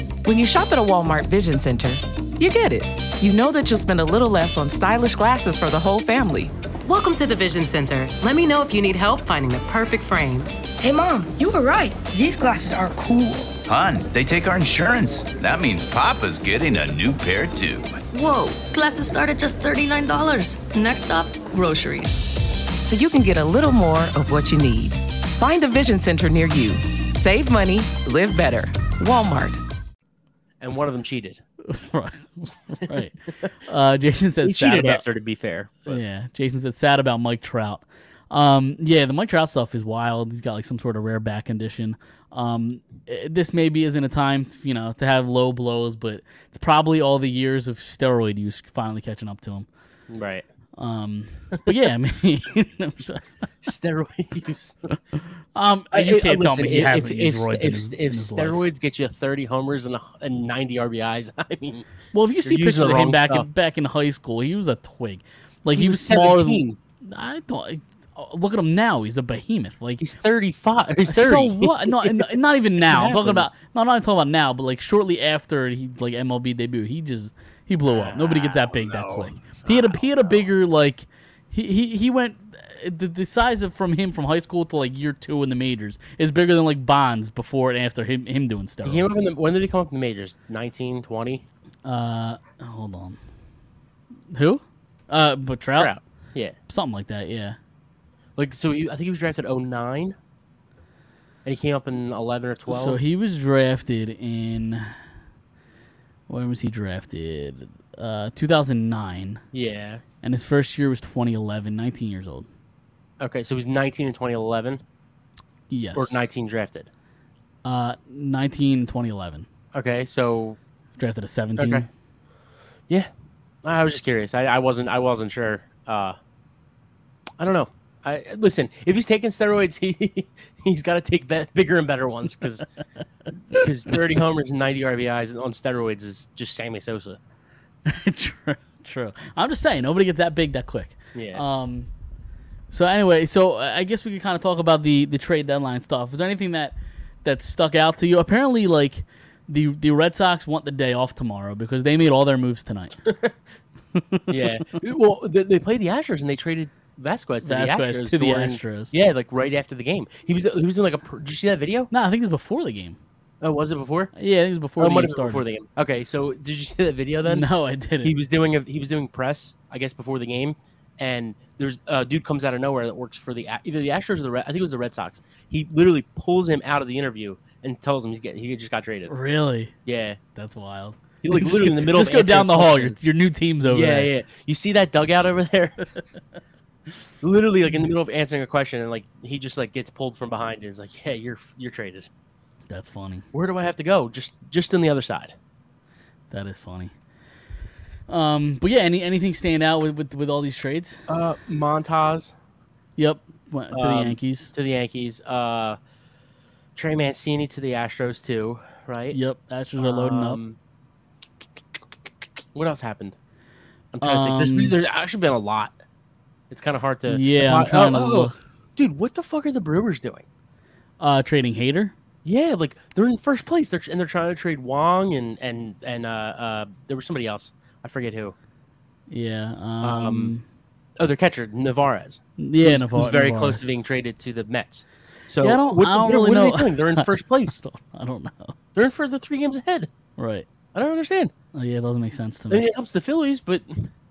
When you shop at a Walmart Vision Center, you get it. You know that you'll spend a little less on stylish glasses for the whole family. Welcome to the Vision Center. Let me know if you need help finding the perfect frames. Hey, Mom, you were right. These glasses are cool. Hun, they take our insurance. That means Papa's getting a new pair too. Whoa, glasses start at just $39. Next stop, groceries. So you can get a little more of what you need. Find a Vision Center near you. Save money, live better. Walmart. And one of them cheated. right. right. Uh, Jason says He sad cheated about after, to be fair. But Yeah, Jason said sad about Mike Trout. Um, yeah, the Mike Trout stuff is wild. He's got like some sort of rare back condition. Um, eh, this maybe isn't a time to, you know to have low blows, but it's probably all the years of steroid use finally catching up to him. right. Um, but yeah, I mean, I'm sorry. Steroid use. um, I- you I- can't tell listen, me he if- hasn't if, used if- roids if, in his, if in his life. steroids get you 30 homers and, a, and 90 RBIs, I mean, Well, if you see using pictures the of him wrong back in stuff. back in high school, he was a twig. Like he, he was, was smaller. Than, 17. I don't. uh, Look at him now. He's a behemoth. Like he's 35. He's 30. So what? No, and- and not even now. I'm talking happens. about. No, I'm not even talking about now. But like shortly after he like MLB debut, he just he blew up. Nobody gets Oh, that big that quick. He had a he had a bigger like he he, he went uh, the, the size of from him from high school to like year two in the majors is bigger than like Bonds before and after him him doing He came up steroids. in the, when did he come up in the majors? 19, 20? Uh, hold on. Who? Uh, but Trout, Trout. Yeah. something like that. Yeah. Like, so he, I think he was drafted 09, and he came up in 11 or 12. So he was drafted in. When was he drafted? Uh, 2009. yeah. And his first year was 2011, 19 years old. Okay, so he's 19 in 2011, Yes. or 19 drafted. Uh, 19 in 2011. Okay, so Drafted at 17. Okay. Yeah, I was just curious. I, I wasn't. I wasn't sure. Uh, I don't know. I listen. If he's taking steroids, he he's got to take be- bigger and better ones because thirty homers and ninety RBIs on steroids is just Sammy Sosa. true, true. I'm just saying, nobody gets that big that quick. Yeah. Um. So anyway, so uh, I guess we could kind of talk about the the trade deadline stuff. Is there anything that that stuck out to you? Apparently, like the the Red Sox want the day off tomorrow because they made all their moves tonight. Yeah. well, they, they played the Astros and they traded Vasquez to Vasquez the Astros. to the during- Astros. Yeah, like right after the game. He was he was in like a. pr- Did you see that video? no, I think it was before the game. Oh, was it before? Yeah, I think it was before oh, the game might have been started. before the game. Okay, so did you see that video then? No, I didn't. he was doing a he was doing press, I guess, before the game, and there's a dude comes out of nowhere that works for the A- either the Astros or the Red, I think it was the Red Sox. He literally pulls him out of the interview and tells him he's getting he just got traded. really? Yeah, That's wild. he like Just literally go- in the middle. Just of go answering down the hall. Your, questions. your new team's over yeah, there. yeah. You see that dugout over there? literally, like in the middle of answering a question, and like he just like gets pulled from behind and is like, "Yeah, you're you're traded. That's funny. Where do I have to go? Just just on the other side." That is funny. Um, but yeah, any anything stand out with, with, with all these trades? Uh, Montaz Yep, went to the Um, Yankees. to the Yankees. Uh, Trey Mancini to the Astros too, right? Yep, Astros are loading up. Um, What else happened? I'm trying to think. Um, There's, there's actually been a lot. It's kind of hard to. Yeah, I'm Oh, trying to oh, oh. look. Dude, what the fuck are the Brewers doing? Uh, trading Hater. Yeah, like they're in first place. They're and they're trying to trade Wong and and and uh, uh there was somebody else. I forget who. Yeah. Um. Oh, their catcher Navarez. yeah, who's- Navar- who's very close to Navarez. being traded to the Mets. So Yeah, I don't- what, I don't what- really what know. are they doing? They're in first place. I don't know. They're in further three games ahead. Right. I don't understand. Oh, yeah, it doesn't make sense to I mean, me. it helps the Phillies, but